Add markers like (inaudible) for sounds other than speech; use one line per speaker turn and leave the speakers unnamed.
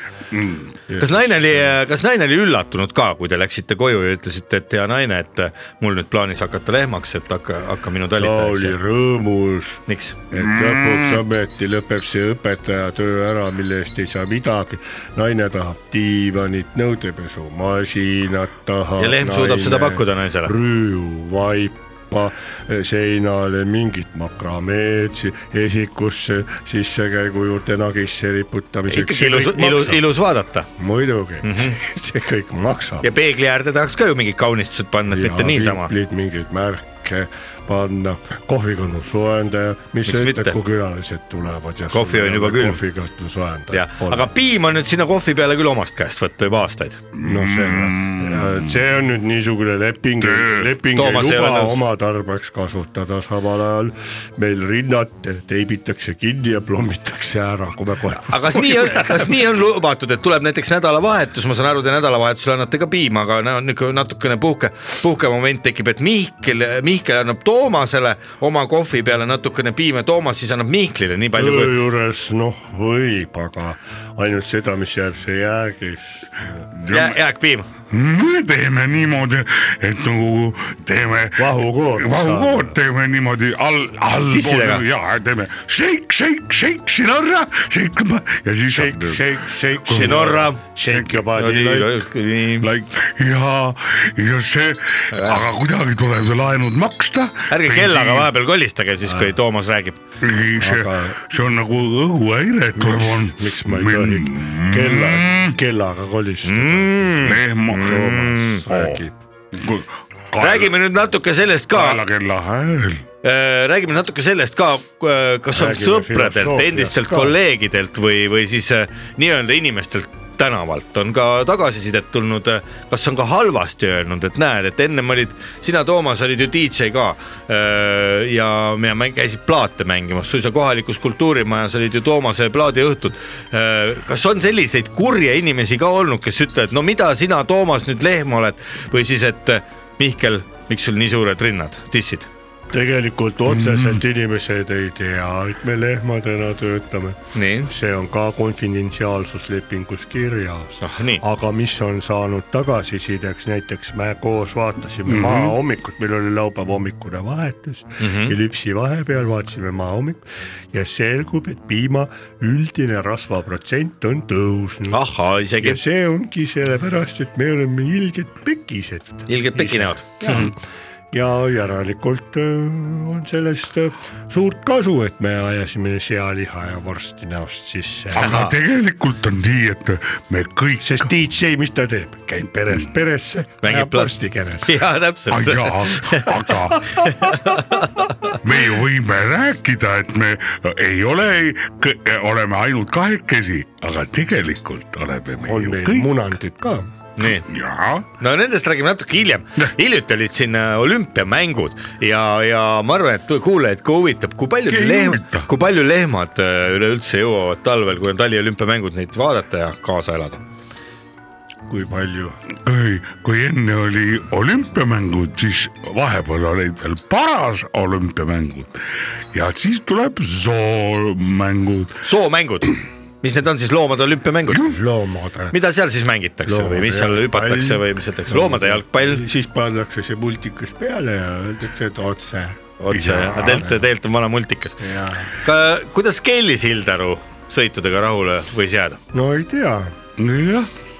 Mm. kas naine oli , kas naine oli üllatunud ka , kui te läksite koju ja ütlesite , et hea naine , et äh, mul nüüd plaanis hakata lehmaks , et hakka , hakka minu
ta oli
talitajaks ?
rõõmus ,
miks ?
et lõpuks ometi lõpeb see õpetaja töö ära , mille eest ei saa midagi . naine tahab diivanit , nõudepesumasinat tahab .
ja lehm suudab seda pakkuda naisele ?
rüüvvaipa seinale mingit makrameed si- esikusse sissekäigu juurde nagisse riputamiseks .
ikkagi ilus , ilus , Mhm. ilus vaadata
muidugi mm , -hmm. (laughs) see kõik maksab .
ja peegli äärde tahaks ka ju mingid kaunistused panna , et mitte niisama .
mingeid märke panna , kohvikonnu soojendaja , mis
Miks
sa ütled
mitte? ,
kui külalised tulevad ja .
Kohvi on juba külm.
kohvikõhtu soojendaja
jah , aga . piim on nüüd sinna kohvi peale küll omast käest võtta juba aastaid .
no see , see on nüüd niisugune leping , leping ei
mm. Toomas ei ole
luba
nõus.
oma tarbeks kasutada , samal ajal meil rinnad teibitakse kinni ja plommitakse ära , kui me kohe .
aga kas nii on , kas nii on lubatud , et tuleb näiteks nädalavahetus , ma saan aru , te nädalavahetusel annate ka piima , aga no niisugune natukene puhke , puhkemoment tekib , et Mihkel , Mihkel annab Toomasele oma kohvi peale natukene piima , Toomas siis annab Mihklile nii palju
töö
kui .
juures noh , võib , aga ainult seda , mis jääb see jäägis
jääkpiim ,
me teeme niimoodi , et nagu teeme .
Vahukoor.
vahukood teeme niimoodi all ,
Tissidega.
allpool ja teeme shake , shake , shake sinarra , shake ja siis .
shake , shake , shake .
Sinorra .
Shake your body like . Äh.
ärge
Like, ja , ja see , aga kuidagi tuleb ju laenud maksta .
kellaga . vahepeal kolistage siis , kui Toomas räägib .
ei , see
Aga- ,
see on nagu õhuhäire , et tuleb on .
miks ma ei tohi
mm.
kella , kellaga kolistada ,
Hmm.
lehma .
Mm. räägib .
räägime nüüd natuke sellest ka
kaelakella hääl .
Äh, räägime natuke sellest ka , kas on
Räägime
sõpradelt ,
filosoofiast
endistelt
ka.
kolleegidelt või , või siis äh, nii-öelda inimestelt tänavalt on ka tagasisidet tulnud , kas on ka halvasti öelnud , et näed , et ennem olid sina , Toomas , olid ju DJ ka äh, ja , ja mäng, käisid plaate mängimas , suisa kohalikus kultuurimajas olid ju Toomase plaadiõhtud . kas on selliseid kurje inimesi ka olnud , kes ütlevad , no mida sina , Toomas , nüüd lehm oled või siis , et äh, Mihkel , miks sul nii suured rinnad , tissid ?
tegelikult otseselt
Mm.
inimesed ei tea , et me lehmadena töötame .
nii ,
see on ka konfidentsiaalsuslepingus kirjas .
ah nii ,
aga mis on saanud tagasisideks , näiteks me koos vaatasime mm
Mhm.
-hmm. Maa hommikut , meil oli laupäeva hommikune vahetus mm
Mhm.
-hmm. ja lüpsi vahepeal vaatasime Maa hommikut ja selgub , et piima üldine rasvaprotsent on tõusnud .
ahhaa ,
ja
Ah, isegi
see ongi sellepärast , et me oleme ilged pekised .
ilgelt pekinäod .
Mhm. ja järelikult öö, on sellest öö, suurt kasu , et me ajasime sealiha ja vorsti näost sisse .
aga tegelikult on nii , et me kõik ,
sest DJ , mis ta teeb , käib perest peresse ,
Mängib
ajab
plat-
vorsti käres .
(laughs) jaa , täpselt .
jaa , aga me ju võime rääkida , et me ei ole , oleme ainult kahekesi , aga tegelikult oleme me
on
ju
meil
kõik .
munandid ka .
nii ,
jaa ,
no nendest räägime natuke hiljem . hiljuti olid siin äh, olümpiamängud ja , ja ma arvan , et tu- kuulajaid ka huvitab , kui palju
Ei
lehm-
huvita. ,
kui palju lehmad äh, üleüldse jõuavad talvel , kui on taliolümpiamängud , neid vaadata ja kaasa elada .
kui palju ?
kui , kui enne oli olümpiamängud , siis vahepeal olid veel paras olümpiamängud ja siis tuleb soomängud .
soomängud , mis need on siis , loomade olümpiamängud ?
loomade .
mida seal siis mängitakse või mis seal
Loomade
hüpatakse
jalgpall.
või mis öeldakse , loomade jalgpall
siis pannakse see multikas peale ja öeldakse , et otse .
otse , tegelikult , tegelikult on vana multikas .
jaa .
kuidas Kelly Sildaru sõitudega rahule võis jääda ?
no ei tea .
jah ,